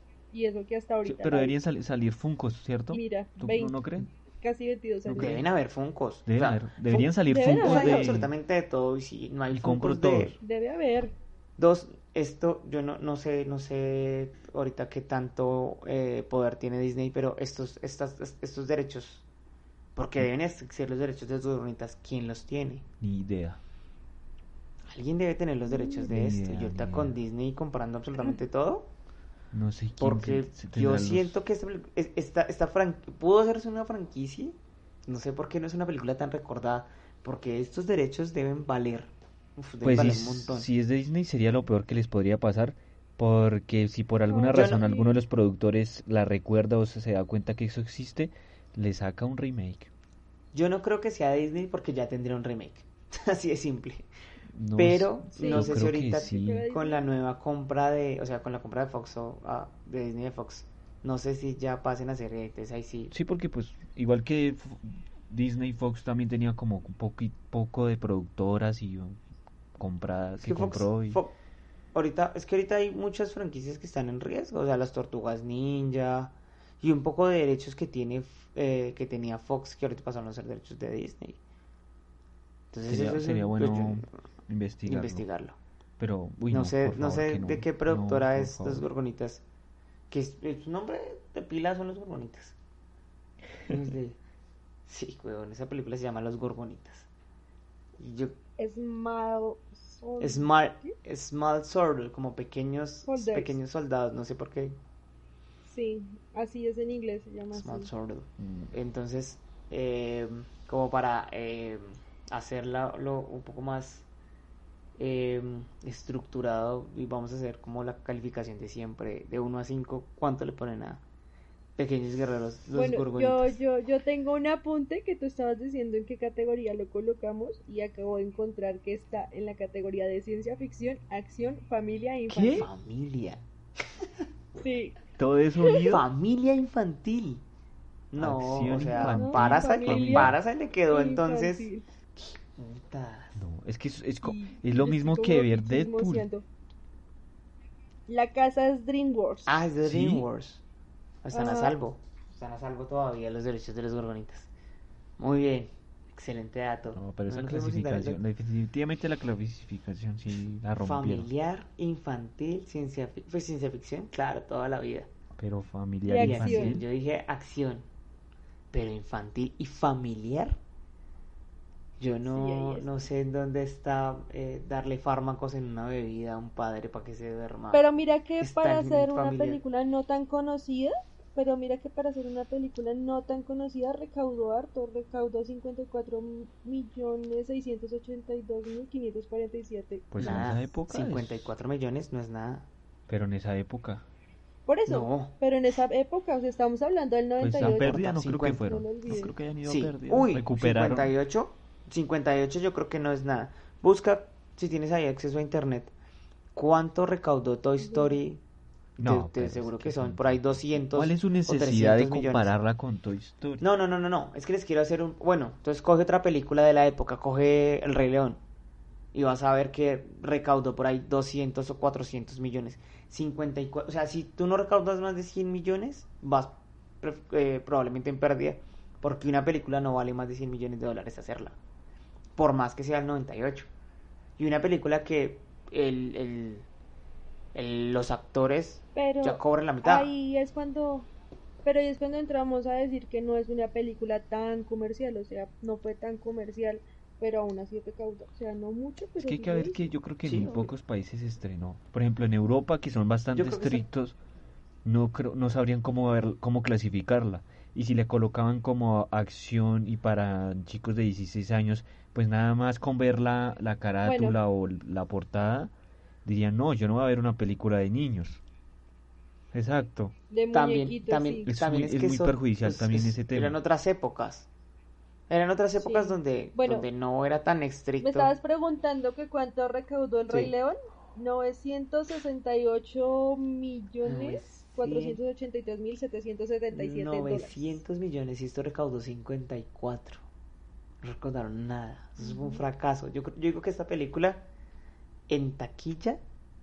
Y eso que hasta ahorita. Pero la vi. deberían sali- salir Funcos, ¿cierto? Mira, ¿Tú 20, no crees? casi 22 años. Deben haber funcos. Deben haber- deberían salir deben Funcos haber. Hay de... absolutamente de todo y si no hay Y compro funcos de todos. Debe haber. dos, esto yo no, no sé, no sé ahorita qué tanto eh, poder tiene Disney, pero estos, estas, estos derechos, porque Mm. deben existir los derechos de los gorgonitas, ¿quién los tiene? Ni idea. Alguien debe tener los derechos de Ni esto. idea, Y ahorita ni con idea. Disney comprando absolutamente todo. No sé quién Porque se- se tendrá yo los- siento que esta, peli- es- esta, esta fran- pudo hacerse una franquicia. No sé por qué no es una película tan recordada. Porque estos derechos deben valer. Uf, deben Pues si, valer un es- montón. si es de Disney sería lo peor que les podría pasar. Porque si por alguna No, yo razón no- alguno de los productores la recuerda o se, se da cuenta que eso existe, le saca un remake. Yo no creo que sea Disney porque ya tendría un remake. Así de simple. No Pero sé- no yo sé si creo que ahorita- sí. Pero- Con la nueva compra de. O sea, con la compra de Fox o ah, de Disney de Fox. No sé si ya pasen a ser. Entonces ahí sí. Sí, porque pues igual que F- Disney Fox también tenía como un poqui- poco de productoras y um, compradas Es que que Fox- compró y Fo- ahorita, es que ahorita hay muchas franquicias que están en riesgo, o sea, las Tortugas Ninja y un poco de derechos que tiene eh, que tenía Fox que ahorita pasaron a ser derechos de Disney. Entonces Sería- eso es sería un- bueno pues, yo- investigarlo. investigarlo. Pero uy, no, no, sé, por no favor, sé que no, de qué no, productora por es los favor. Gorgonitas. Que es, eh, su nombre de pila son los Gorgonitas. Es de- sí, weón, esa película se llama Los Gorgonitas. Y yo Es malo. son- Small, small soldier, como pequeños Soldados. pequeños soldados, no sé por qué. Sí, así es en inglés, se llama así. Small soldier. Mm, Entonces, eh, como para eh, hacerla lo- un poco más eh, estructurado, y vamos a hacer como la calificación de siempre, de 1 a 5, ¿cuánto le ponen a Pequeños Guerreros los Bueno, yo, gorgonitas? yo, yo tengo un apunte que tú estabas diciendo en qué categoría lo colocamos y acabo de encontrar que está en la categoría de ciencia ficción, acción, familia e infancia. Familia. Sí, Todo eso unido. Familia infantil. No, Acción o sea, infantil. Parasite, Familia Parasite le quedó entonces. infantil. Puta. No, es que es, es co- Y es lo estoy mismo como que ver Deadpool. chismoseando. La casa es DreamWorks. Ah, es de Sí. DreamWorks. Están a Ajá. salvo. Están a salvo todavía los derechos de los gorgonitas. Muy bien. Excelente dato. No, pero No esa nos fuimos sin dar el clasificación, definitivamente la clasificación sí la dato. rompieron. Familiar, infantil, ciencia, fi- pues, ciencia ficción, claro, toda la vida. Pero familiar Y Y acción. infantil. Yo dije acción. Pero infantil y familiar. Yo no, ahí está. no sé en dónde está eh, darle fármacos en una bebida a un padre para que se duerma. Pero mira que Es para tan hacer una familiar. película no tan conocida, pero mira que para hacer una película no tan conocida recaudó harto, recaudó 54 millones 682 mil 547. Pues en Nada, esa época. es- 54 millones no es nada. Pero en esa época. Por eso, No. pero en esa época, o sea, estamos hablando del Pues 98. a pérdida no creo 50, que no fueron. lo No olvides. creo que hayan ido a Sí. pérdida. Uy, Recuperaron. 58. 58 yo creo que no es nada. Busca, si tienes ahí acceso a internet, cuánto recaudó Toy Story. No, te, pero es seguro que que son son- por ahí 200 ¿Cuál es su o necesidad de 300 millones. compararla con Toy Story? No, no, no, no, no. Es que les quiero hacer un... Bueno, entonces coge otra película de la época, coge El Rey León. Y vas a ver que recaudó por ahí 200 o 400 millones. 54... O sea, si tú no recaudas más de 100 millones, vas pre- eh, probablemente en pérdida. Porque una película no vale más de 100 millones de dólares hacerla. Por más que sea el 98. Y una película que el, el- el- los actores Pero ya cobran la mitad. ahí es cuando pero ahí es cuando entramos a decir que no es una película tan comercial, o sea, no fue tan comercial, pero aún así recaudó, o sea, no mucho, pero Es que hay sí que lo ver hizo. que yo creo que Sí, en muy obvio. pocos países se estrenó. Por ejemplo, en Europa, que son bastante Yo creo que sí. estrictos, no creo, no sabrían cómo ver, cómo clasificarla. Y si le colocaban como acción y para chicos de 16 años, pues nada más con ver la, la carátula o la portada, dirían, no, yo no voy a ver una película de niños. Exacto. de también, muñequitos, también, sí. Es también muy- es es que muy eso, perjudicial pues, también es- ese tema. Eran otras épocas. Eran otras épocas Sí. donde, Bueno, donde no era tan estricto. Me estabas preguntando que cuánto recaudó el Rey Sí. León. 968 millones Novecien- 483 mil 777 dólares. 900 millones y esto recaudó 54. No recaudaron nada. Eso fue un fracaso. Yo, cre- yo digo que esta película en taquilla,